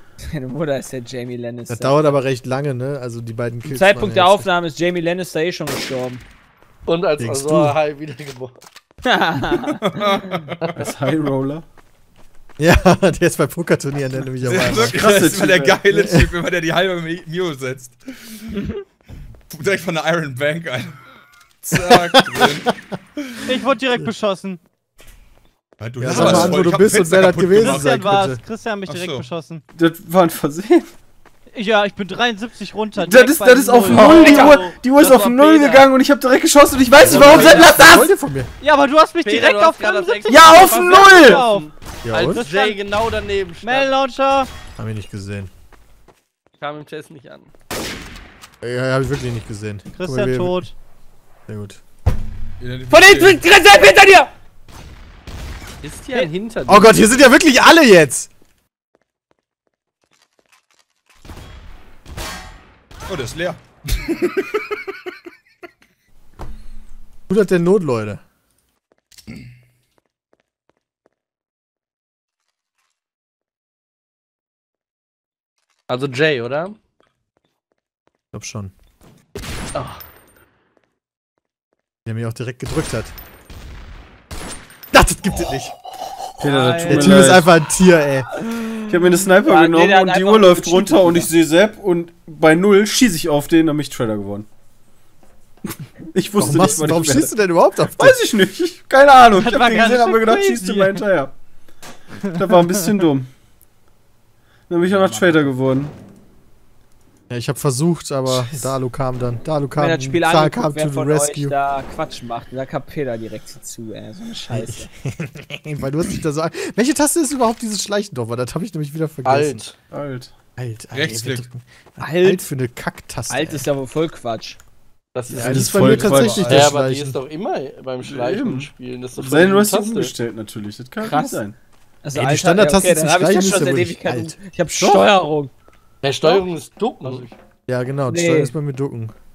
Deine Mutter ist der Jamie Lannister. Das dauert aber recht lange, ne? Also die beiden Kills. Zum Zeitpunkt der Aufnahme ist Jamie Lannister eh schon gestorben. Und als Azor du? High wiedergeboren. Als High Roller. Ja, der ist bei Pokerturnieren der nämlich auf Der ist Krasse das ist immer der Typ, geile Typ, immer der die halbe Mi- Mio setzt. Direkt von der Iron Bank ein. Zack, drin. Ich wurde direkt beschossen. Halt, du Ja, hast sag mal was an, wo du hab bist und wer das gewesen gemacht. sein Christian war könnte. es. Christian hat mich direkt so. beschossen. Das war ein Versehen. Ja, ich bin 73 runter. Das ist, das ist auf Null. Die Uhr, die Uhr ist auf war Null Peter. gegangen und ich habe direkt geschossen und ich weiß nicht warum. Was Lass das! Ja, aber du hast mich Peter, direkt auf gerade das 75 Ja, auf Null! Ja, Als? Jay genau daneben Mail stand. Launcher. Hab ich nicht gesehen. Kam im Test nicht an. Ja, hab ich wirklich nicht gesehen. Christian tot. Sehr gut. Von hinten, Christian, hinter dir! Ist hier ein Hinter Oh Gott, hier sind ja wirklich alle jetzt! Oh, der ist leer. Gut hat der Not, Leute. Also Jay, oder? Ich glaub schon. Ah. Der mich auch direkt gedrückt hat. Ach, das gibt es nicht. Peter, das Der Typ ist leid. einfach ein Tier, ey. Ich habe mir eine Sniper Ja, genommen nee, und die Uhr läuft runter und ich sehe Sepp und bei Null schieße ich auf den, dann bin ich Trader geworden. Ich wusste Warum, nicht, du- warum schießt du denn überhaupt auf werde. Weiß ich nicht. Keine Ahnung. Das Ich war hab den ganz gesehen, hab mir schön gedacht, schießt du mal hinterher. Das war ein bisschen dumm. Dann bin ich auch noch Trader geworden. Ja, ich habe versucht, aber Dalu kam dann. Dalu kam, Wenn das Spiel Zahl kam wer to the von euch rescue. da Quatsch macht, da kam Peter direkt zu, ey. So eine Scheiße. Weil du hast dich da so. Welche Taste ist überhaupt dieses Schleichen drauf? Das habe ich nämlich wieder vergessen. Alt. Alt. Alt. Alt, Rechtsklick. Alt, Alt für eine Kacktaste. alt ist ja wohl voll Quatsch. Das ist Ja, das das ist bei mir Quatsch. tatsächlich Ja, das aber die ist doch immer beim Schleichen Spielen. Das ist doch Sei eine hast umgestellt natürlich. Das kann Krass. nicht sein. Also Ey, die Standardtaste ja, zum Schleichen ist schon ja wohl alt. Ich hab Steuerung. Ja, Steuerung ist Ducken. Ja, genau. Nee. Steuern ist bei mir ducken.